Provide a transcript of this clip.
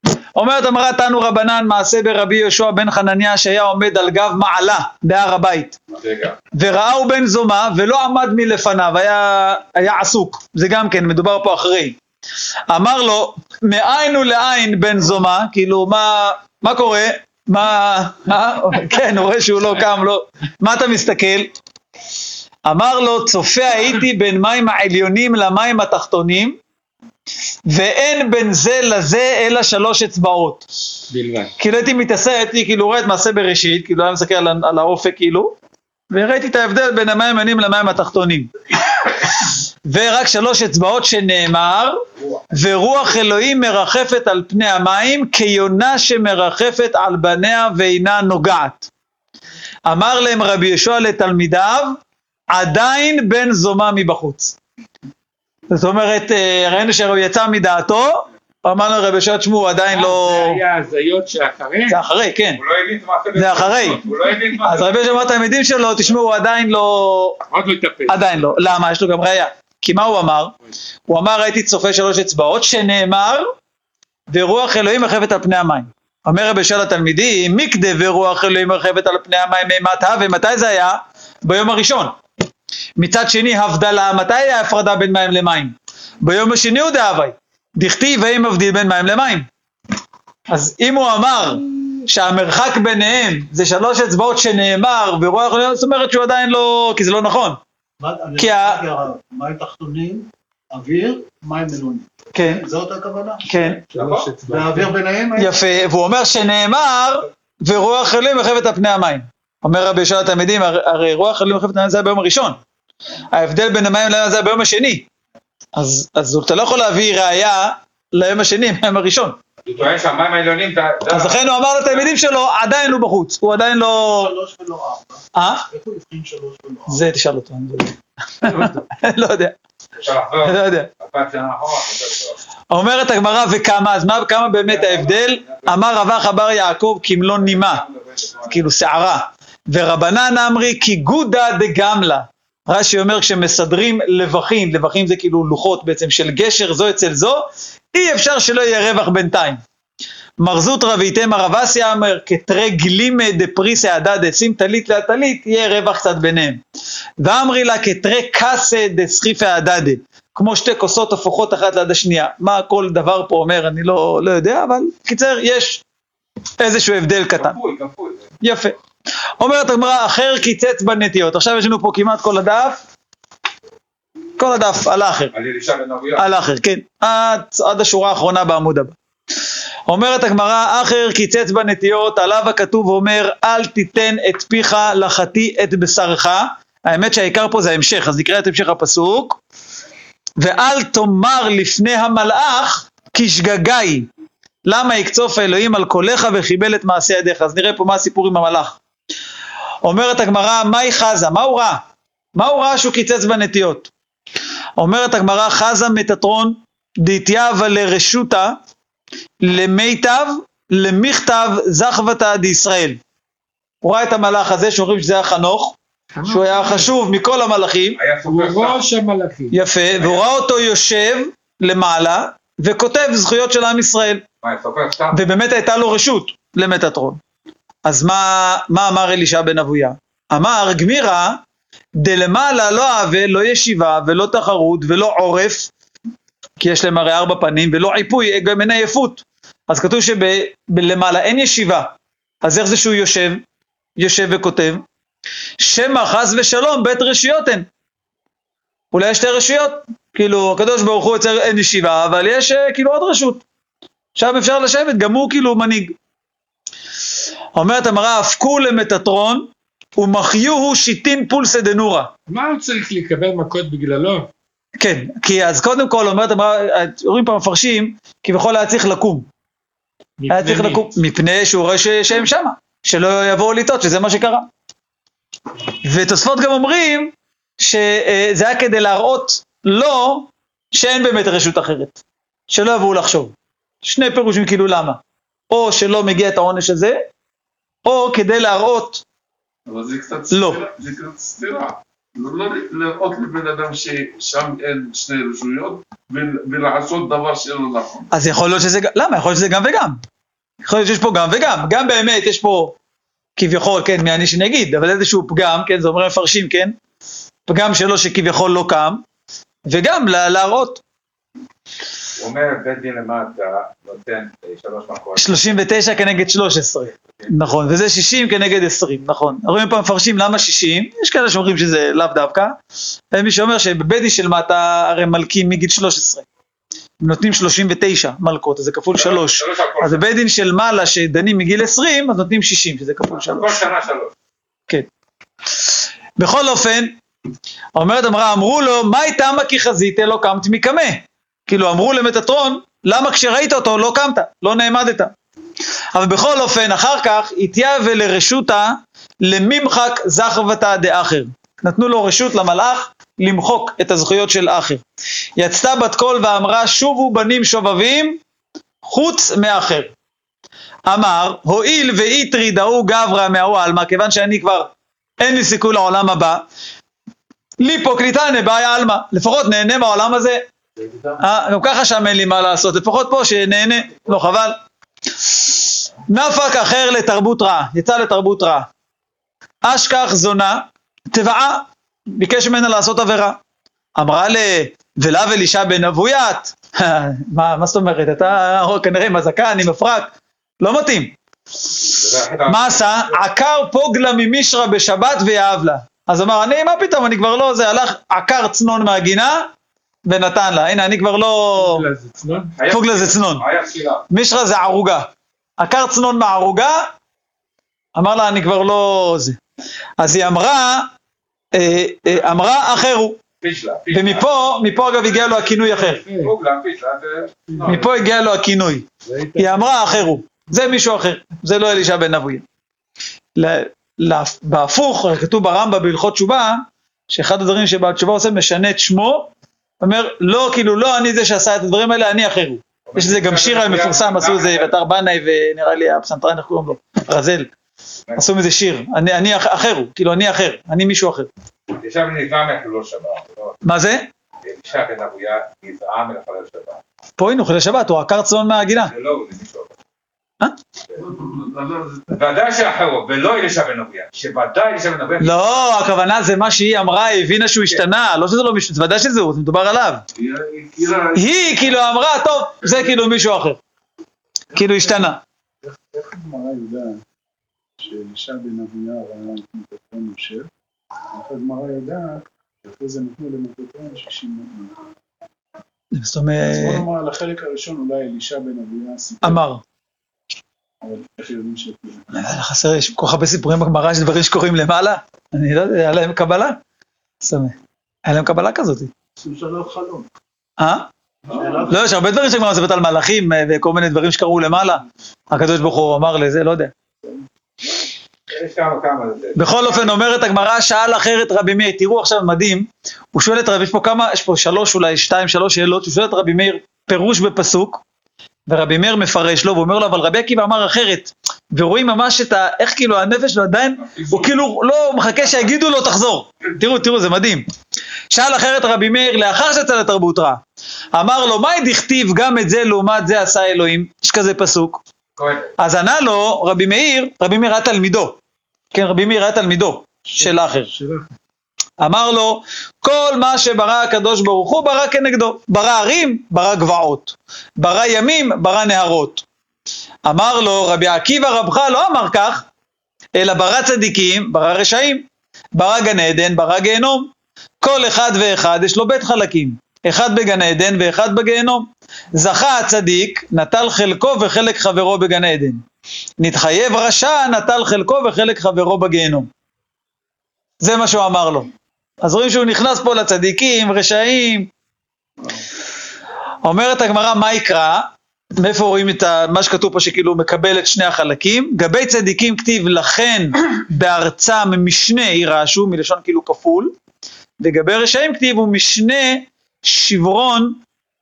אומרת אמרה תנו רבנן מעשה ברבי יהושע בן חנניה שהיה עומד על גב מעלה בהר הבית רגע. וראהו בן זומה ולא עמד מלפניו, היה, היה עסוק, זה גם כן, מדובר פה אחרי. אמר לו, מאין ולאין בן זומה, כאילו מה, מה קורה? מה, מה, כן, הוא רואה שהוא לא קם, לא, מה אתה מסתכל? אמר לו, צופה הייתי בין מים העליונים למים התחתונים, ואין בין זה לזה אלא שלוש אצבעות. בלבד. כאילו הייתי מתעסק, הייתי כאילו רואה את מעשה בראשית, כאילו היה מסתכל על, על האופק כאילו, וראיתי את ההבדל בין המים העליונים למים התחתונים. ורק שלוש אצבעות שנאמר, ורוח אלוהים מרחפת על פני המים, כיונה שמרחפת על בניה ואינה נוגעת. אמר להם רבי יהושע לתלמידיו, עדיין בן זומה מבחוץ. זאת אומרת, אה, ראינו שהוא יצא מדעתו, אמר לו רבי תשמעו, הוא עדיין לא... זה היה הזיות שאחרי? זה אחרי, כן. הוא לא הבין את מעשה זה אחרי. לא אז רבי יהושע אמר לתלמידים שלו, תשמעו, הוא עדיין לא... עוד לא התאפס. עדיין לא. למה? יש לו גם ראייה. כי מה הוא אמר? הוא אמר, הייתי צופה שלוש אצבעות, שנאמר, ורוח אלוהים מרחבת על פני המים. אומר רבי יהושע לתלמידים, מקדה ורוח אלוהים מרחבת על פני המים אימתה, ומתי זה היה? ביום הראשון. מצד שני, הבדלה, מתי היה הפרדה בין מים למים? ביום השני הוא דאבי. דכתיב ואם מבדיל בין מים למים. אז אם הוא אמר שהמרחק ביניהם זה שלוש אצבעות שנאמר ורוח זאת אומרת שהוא עדיין לא, כי זה לא נכון. כי ה- מים תחתונים, אוויר, מים מלונים. כן, זאת הכוונה? כן, שלוש אצבעות. והאוויר ביניהם? יפה, והוא אומר שנאמר ורוח אלוהים מרחבת על פני המים. אומר רבי יהושע לתלמידים, הרי, רוח אלוהים מרחבת על המים זה היה ביום הראשון. ההבדל בין המים למים זה היה ביום השני. אז, אז אתה לא יכול להביא ראייה ליום השני מהיום הראשון. הוא טוען שהמים העליונים... אז לכן הוא אמר לתלמידים שלו, עדיין הוא בחוץ, הוא עדיין לא... שלוש ולא ארבע. אה? איפה הוא הבחין שלוש ולא ארבע? זה תשאל אותו, אני לא יודע. לא יודע, לחזור לא יודע. אומרת הגמרא וכמה, אז מה, כמה באמת ההבדל? אמר רווח בר יעקב כמלוא נימה, כאילו שערה, ורבנן אמרי כי גודא דגמלה. רש"י אומר כשמסדרים לבכים, לבכים זה כאילו לוחות בעצם של גשר זו אצל זו, אי אפשר שלא יהיה רווח בינתיים. מרזות רביתם הרב אסיה אומר כתרי גלימה דפריסא הדדה, שים טלית ליד טלית, יהיה רווח קצת ביניהם. ואמרי לה כתרי קסא דסחיפא הדדה, כמו שתי כוסות הפוכות אחת ליד השנייה. מה כל דבר פה אומר אני לא, לא יודע, אבל קיצר יש איזשהו הבדל קטן. כפוי, כפוי. יפה. אומרת הגמרא, אחר קיצץ בנטיות. עכשיו יש לנו פה כמעט כל הדף, כל הדף על האחר. על האחר, כן. עד, עד השורה האחרונה בעמוד הבא. אומרת הגמרא, אחר קיצץ בנטיות, עליו הכתוב אומר, אל תיתן את פיך לחטיא את בשרך. האמת שהעיקר פה זה ההמשך, אז נקרא את המשך הפסוק. ואל תאמר לפני המלאך, כי שגגה היא. למה יקצוף האלוהים על קולך וחיבל את מעשה ידיך? אז נראה פה מה הסיפור עם המלאך. אומרת הגמרא, מהי חזה? מה הוא ראה? מה הוא ראה שהוא קיצץ בנטיות? אומרת הגמרא, חזה מטטרון דתיאבה לרשותה למיטב למכתב זכבתא דישראל. הוא ראה את המלאך הזה שאומרים שזה היה חנוך, שהוא היה חשוב מכל המלאכים, היה הוא. ראש המלאכים. יפה, והוא ראה אותו יושב למעלה וכותב זכויות של עם ישראל? ובאמת הייתה לו רשות למטטרון. אז מה, מה אמר אלישע בן אבויה? אמר גמירה דלמעלה לא עוול, לא ישיבה ולא תחרות ולא עורף, כי יש להם הרי ארבע פנים, ולא עיפוי, גם אין עייפות. אז כתוב שלמעלה אין ישיבה, אז איך זה שהוא יושב, יושב וכותב? שמא חס ושלום בית רשויות אין. אולי יש שתי רשויות, כאילו הקדוש ברוך הוא יוצר אין ישיבה, אבל יש אה, כאילו עוד רשות. שם אפשר לשבת, גם הוא כאילו מנהיג. אומרת המראה, הפקו למטטרון ומחיוהו שיטין פולסא דנורא. מה הוא צריך לקבל מכות בגללו? כן, כי אז קודם כל אומרת המראה, רואים פה מפרשים, כביכול היה צריך לקום. היה צריך מי? לקום, מפני שהוא רואה ש- שהם שמה, שלא יבואו לטעות, שזה מה שקרה. ותוספות גם אומרים שזה היה כדי להראות לו שאין באמת רשות אחרת, שלא יבואו לחשוב. שני פירושים כאילו למה. או שלא מגיע את העונש הזה, או כדי להראות, אבל זה קצת לא. סתירה, זה קצת סתירה. לא לא לראות לבן אדם ששם אין שני רשויות ול- ולעשות דבר שלא נכון. אז יכול להיות שזה, למה? יכול להיות שזה גם וגם. יכול להיות שיש פה גם וגם. גם באמת יש פה כביכול, כן, מי אני שנגיד, אבל איזשהו פגם, כן, זה אומר מפרשים, כן, פגם שלו שכביכול לא קם, וגם לה- להראות. אומר, בית דין למטה נותן אה, שלוש מכות. 39 כנגד 13, נכון, וזה 60 כנגד 20, נכון. רואים פה מפרשים למה 60, יש כאלה שאומרים שזה לאו דווקא, ומי שאומר שבבית דין של מטה הרי מלקים מגיל 13. נותנים 39 מלקות, אז זה כפול 3. שלוש על כל אז בבית דין של מעלה שדנים מגיל 20, אז נותנים 60, שזה כפול כל 3. שנה שלוש. בכל אופן, אומרת אמרה, אמרו לו, מה איתמה כי חזית לא קמת מקמה? כאילו אמרו למטטרון, למה כשראית אותו לא קמת, לא נעמדת? אבל בכל אופן, אחר כך, התייבא לרשותה לממחק זכרבתא דאחר. נתנו לו רשות למלאך למחוק את הזכויות של אחר. יצתה בת קול ואמרה, שובו בנים שובבים, חוץ מאחר. אמר, הואיל ואיטריד ההוא גברא מההוא עלמא, כיוון שאני כבר אין לי סיכוי לעולם הבא, ליפו קליטנה בעיה עלמא, לפחות נהנה מהעולם הזה. אה, גם ככה שם אין לי מה לעשות, לפחות פה שנהנה, לא חבל. נפק אחר לתרבות רעה, יצא לתרבות רעה. אשכח זונה, תבעה, ביקש ממנה לעשות עבירה. אמרה ל... ולאו אלישע בן אבוית, מה, מה זאת אומרת, אתה כנראה עם הזקן, עם הפרק, לא מתאים. מה עשה? עקר פוגלה ממישרא בשבת ויאהב לה. אז אמר, אני, מה פתאום, אני כבר לא, זה הלך, עקר צנון מהגינה ונתן לה. הנה, אני כבר לא... פוגלה זה צנון. מישרא זה ערוגה. עקר צנון מהערוגה, אמר לה, אני כבר לא... זה. אז היא אמרה, אה, אה, אמרה. פישלה. פישלה. ומפה, מפה אגב הגיע לו הכינוי אחר. מפה הגיע לו הכינוי. היא אמרה אחרו, זה מישהו אחר, זה לא אלישע בן אבויה. בהפוך, כתוב ברמב"ם בהלכות תשובה, שאחד הדברים שבתשובה עושה משנה את שמו, אומר, לא, כאילו, לא אני זה שעשה את הדברים האלה, אני אחר הוא. יש לזה גם שיר מפורסם, עשו איזה בתר בנאי ונראה לי הפסנתרן, איך קוראים לו? רזל. עשו מזה שיר, אני, אני אח- אחר הוא, כאילו אני אחר, אני מישהו אחר. ישב נזעם מהחילול שבת. לא, מה זה? אלישע בן אבויה נזעם מלחלל שבת. פה הנה, חילול שבת, הוא עקר צאן מהגינה. לא זה מישהו אחר. אה? ודאי שאחרו, ולא אלישע בן אבויה. שוודאי אלישע בן אבויה. לא, הכוונה זה מה שהיא אמרה, היא הבינה שהוא השתנה, לא שזה לא מישהו, זה ודאי שזה הוא, זה מדובר עליו. היא כאילו אמרה, טוב, זה כאילו מישהו אחר. כאילו השתנה. איך הגמרא יודעת שאלישע בן אביה ראה את מטוטרון יושב? איך הגמרא יודעת שאחרי זה נתנו למטוטרון 60 מטרים? זאת אז בוא אומרת, נאמר על החלק הראשון אולי אלישע בן אביה סיפר, אמר. אבל איך יודעים שכאילו? חסר, יש כל כך הרבה סיפורים בגמרא של דברים שקורים למעלה. אני לא יודע, היה להם קבלה. היה להם קבלה כזאת. אה? לא, יש הרבה דברים מספרת על מלאכים אה, וכל מיני דברים שקרו למעלה. הקדוש ברוך הוא אמר לזה, לא יודע. יש. בכל אופן, אומרת הגמרא, שאל אחרת רבי מאיר, תראו עכשיו מדהים, הוא שואל את רבי, יש פה כמה, יש פה שלוש אולי, שתיים, שלוש שאלות, הוא שואל את רבי מאיר פירוש בפסוק, ורבי מאיר מפרש לו, ואומר לו, אבל רבי עקיבא אמר אחרת, ורואים ממש את ה... איך כאילו הנפש שלו עדיין, הוא כאילו לא מחכה שיגידו לו תחזור. תראו, תראו, זה מדהים. שאל אחרת רבי מאיר, לאחר שיצא לתרבות רעה, אמר לו, מהי דכתיב גם את זה לעומת זה עשה אלוהים? יש כזה פסוק. כהן. אז ענה לו רבי מאיר, רבי מאיר היה תלמידו, כן, רבי מאיר היה תלמידו של האחר. אמר לו, כל מה שברא הקדוש ברוך הוא ברא כנגדו. ברא ערים, ברא גבעות. ברא ימים, ברא נהרות. אמר לו, רבי עקיבא רבך לא אמר כך, אלא ברא צדיקים, ברא רשעים. ברא גן עדן, ברא גיהנום. כל אחד ואחד יש לו בית חלקים. אחד בגן עדן ואחד בגיהנום. זכה הצדיק, נטל חלקו וחלק חברו בגן עדן. נתחייב רשע, נטל חלקו וחלק חברו בגיהנום. זה מה שהוא אמר לו. אז רואים שהוא נכנס פה לצדיקים, רשעים. אומרת הגמרא, מה יקרא? מאיפה רואים את ה, מה שכתוב פה שכאילו מקבל את שני החלקים? גבי צדיקים כתיב לכן בארצם משנה ירעשו, מלשון כאילו כפול, וגבי רשעים כתיב הוא משנה שברון